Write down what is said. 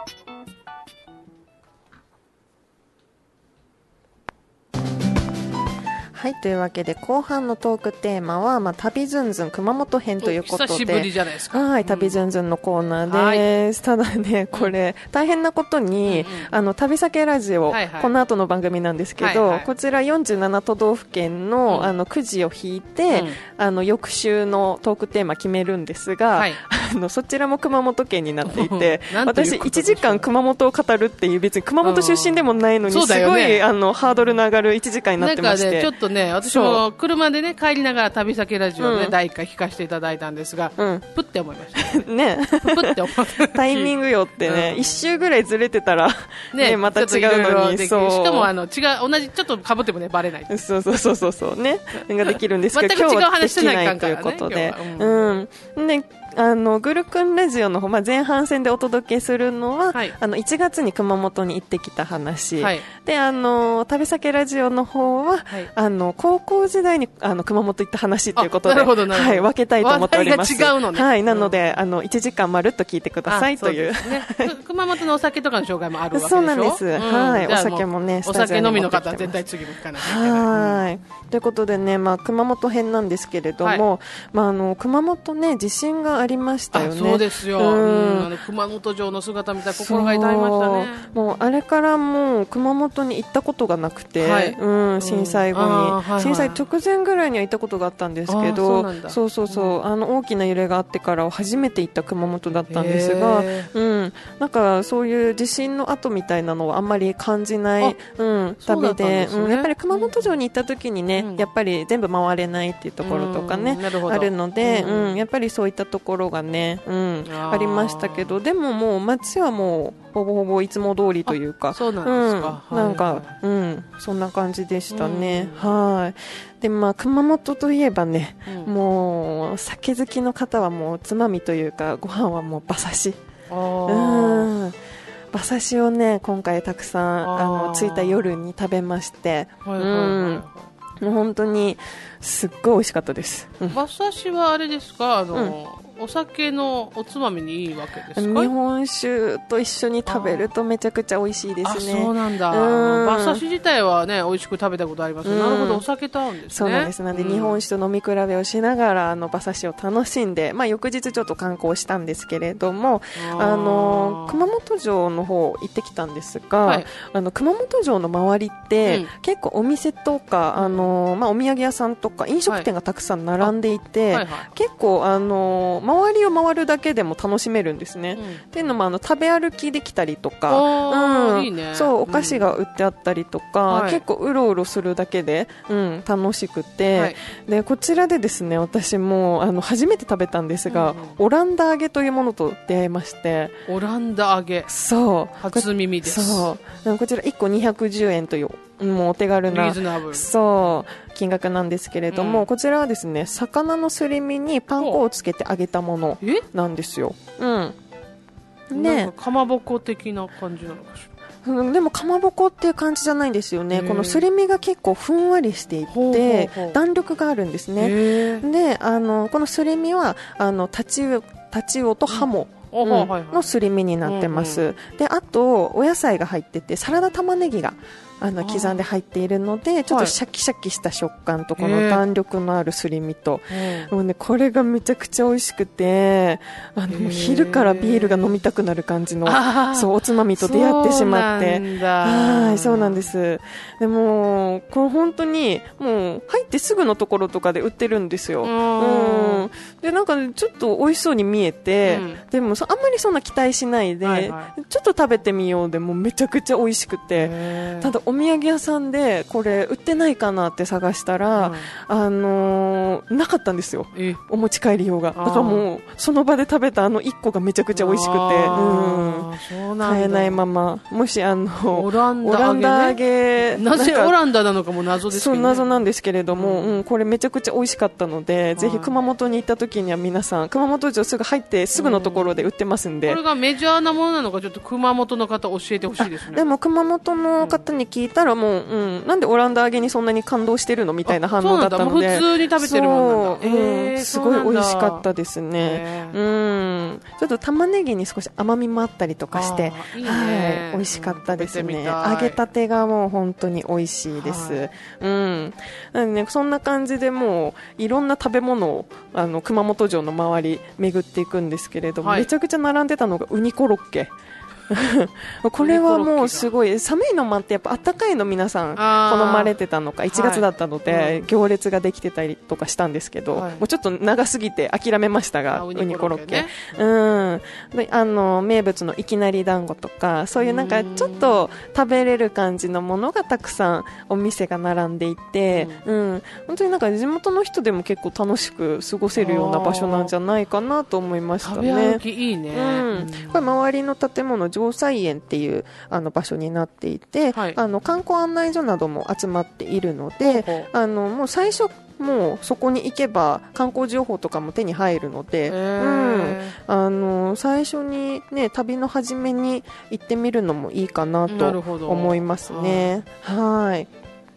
というわけで後半のトークテーマは、まあ、旅ずんずん熊本編ということで。久しぶりじゃないですか。はい、旅ずんずんのコーナーです。ただね、これ、大変なことに、うんうんあの、旅先ラジオ、はいはい。この後の番組なんですけど、はいはい。こちら47都道府県の、うん。あの、くじを引いて、うんあの、翌週のトークテーマ決めるんですが、はいあの、そちらも熊本県になっていて私、ことでしょう1時間熊本を語るっていう、別に熊本出身でもないのに、すごい、あの、ハードルの上がる1時間になってまして。ね、ちょっとね、私そも車でね、帰りながら旅先ラジオね、うん第1回聞かせていただいたんですが、うん。プって思いました。ね。プって思った。タイミングよってね、うん一周ぐらいずれてたら、ね、また違うのに、しかも、あの、違う、同じ、ちょっと被ってもね、バレない。そうそうそうそうそうね。ができるんですけど、全く違う話してないということで。今日はうん。で、あの、グルクンラジオの方、まあ、前半戦でお届けするのは、はい。あの、1月に熊本に行ってきた話。はい。で、あの、旅先ラジオの方は、はい。あの、高校時代に、あの、熊本行った話っていうことで、はい、分けたいと思っております。違うのね。はい、なので、あの、1時間まるっと聞いてくださいというね。く熊本のお酒とかの紹介もあるわけでしょ？そうなんです。はいじゃあお酒もねうお酒飲みの方は絶対次も聞かなきゃいけない。はい。ということでね、まあ、熊本編なんですけれども、まあ、あの、熊本ね、地震がありましたよあね。そうですよ、うん。うん。あの熊本城の姿見たら心が痛みましたね。もう、あれからもう、熊本に行ったことがなくて、はい。うん、震災後に、はいはい。震災直前ぐらいには行ったことがあったんですけあーそうそうそうそう、あの、大きな揺れがあってからは初めて行った熊本だったんですがへ、うん、なんか、そういう地震の後みたいなのはあんまり感じない、うん、旅で、ね。うん、やっぱり熊本城に行った時にね、うん。やっぱり全部回れないっていうところとかね、あるので、ううんん。やっぱりそういったところがね、うん、ありましたけどでももう街はもうほぼほぼいつも通りというかそうなんですか。うん、なんか、はいはい。うん、そんな感じでしたね、うん。はい。でまあ熊本といえばね、うん。もう酒好きの方はもうつまみというかご飯はもう馬刺し。うん。馬刺しをね今回たくさんあの着いた夜に食べまして。はいはいはいはい。もう本当にすっごい美味しかったです、うん。馬刺しはあれですか？あの、お酒のおつまみにいいわけです日か本酒と一緒に食べるとめちゃくちゃ美味しいですね。あそうなんだ。うん。馬刺し自体はね美味しく食べたことありますうん。なるほどお酒と合うんですね。そうなんです。なんで、日本酒と飲み比べをしながらあの馬刺しを楽しんで、まあ、翌日ちょっと観光したんですけれどもあの熊本城の方行ってきたんですが、はい。あの熊本城の周りって、うん。結構お店とかあの、まあ、お土産屋さんとか飲食店がたくさん並んでいて、はいはい。結構あの周りを回るだけでも楽しめるんですね。うん。っていうのもあの食べ歩きできたりとか、あーいいね。そうお菓子が売ってあったりとか、はい。結構うろうろするだけで、うん、楽しくて、はい。でこちらでですね私もあの初めて食べたんですが、うんうん。オランダ揚げというものと出会いまして。オランダ揚げ。そう。初耳です。そう。こちら1個210円というもうお手軽リなそう金額なんですけれども、うん。こちらはですね魚のすり身にパン粉をつけて揚げたものえ？なんですよ、うん。ね。かかまぼこ的な感じなのかしうんでもかまぼこっていう感じじゃないんですよね。このすり身が結構ふんわりしていて弾力があるんですらねであのこのすり身はあのタチウタチウオとハモ、のすり身になってます、であとお野菜が入っててサラダ玉ねぎがあの刻んで入っているのでちょっはいとシャキシャキした食感とこの弾力のあるすり身と。うん。もうねこれがめちゃくちゃ美味しくてあの昼からビールが飲みたくなる感じのそうおつまみと出会ってしまって。はい、そうなんです。でも、これ本当に、もう、入ってすぐのところとかで売ってるんですよ。ううん。ん。で、なんかね、ちょっと美味しそうに見えて、うん。でもそ、あんまりそんな期待しないで、はいはちょっと食べてみようでもうめちゃくちゃ美味しくて、ただお土産屋さんでこれ売ってないかなって探したら、うん。あのーなかったんですよ。え？お持ち帰り用が。だからもう、その場で食べたあの1個がめちゃくちゃ美味しくて、うん。買えないまま、もしあの、オランオダ揚げ、ね、ランダ揚げ、なぜオランダなのかも謎ですけど、ね、謎なんですけれども、ううんんこれめちゃくちゃ美味しかったので、ぜひはい熊本に行った時には皆さん熊本城すぐ入ってすぐのところで売ってますんで、これがメジャーなものなのかちょっと熊本の方教えてほしいですねでも熊本の方に聞いたらもう、うん、なんでオランダ揚げにそんなに感動してるのみたいな反応だったので、普通に食べてるもんなんだ。そう。うん。へーすごい美味しかったでですね。へうん、ちょっと玉ねぎに少し甘みもあったりとかして、いいね。はい、美味しかったですね。揚げたてがもう本当に美味しいです。はい。うん。なんでね、そんな感じでもういろんな食べ物をあの熊本城の周り巡っていくんですけれども、はい。めちゃくちゃ並んでたのがウニコロッケ。これはもうすごい寒いのもあってやっぱ暖かいの皆さん好まれてたのか1月だったので、行列ができてたりとかしたんですけど、はい。もうちょっと長すぎて諦めましたがあウニコロッケ。ね。うん、であの名物のいきなり団子とかそういうなんかちょっと食べれる感じのものがたくさんお店が並んでいて、うん。本当になんか地元の人でも結構楽しく過ごせるような場所なんじゃないかなと思いました食べね歩。きいいね、うん、これ周りの建物城西園っていうあの場所になっていて、はい。あの観光案内所なども集まっているので、あのもう最初もうそこに行けば観光情報とかも手に入るので、へうん、ーあの最初にね旅の初めに行ってみるのもいいかなと思いますね。はい。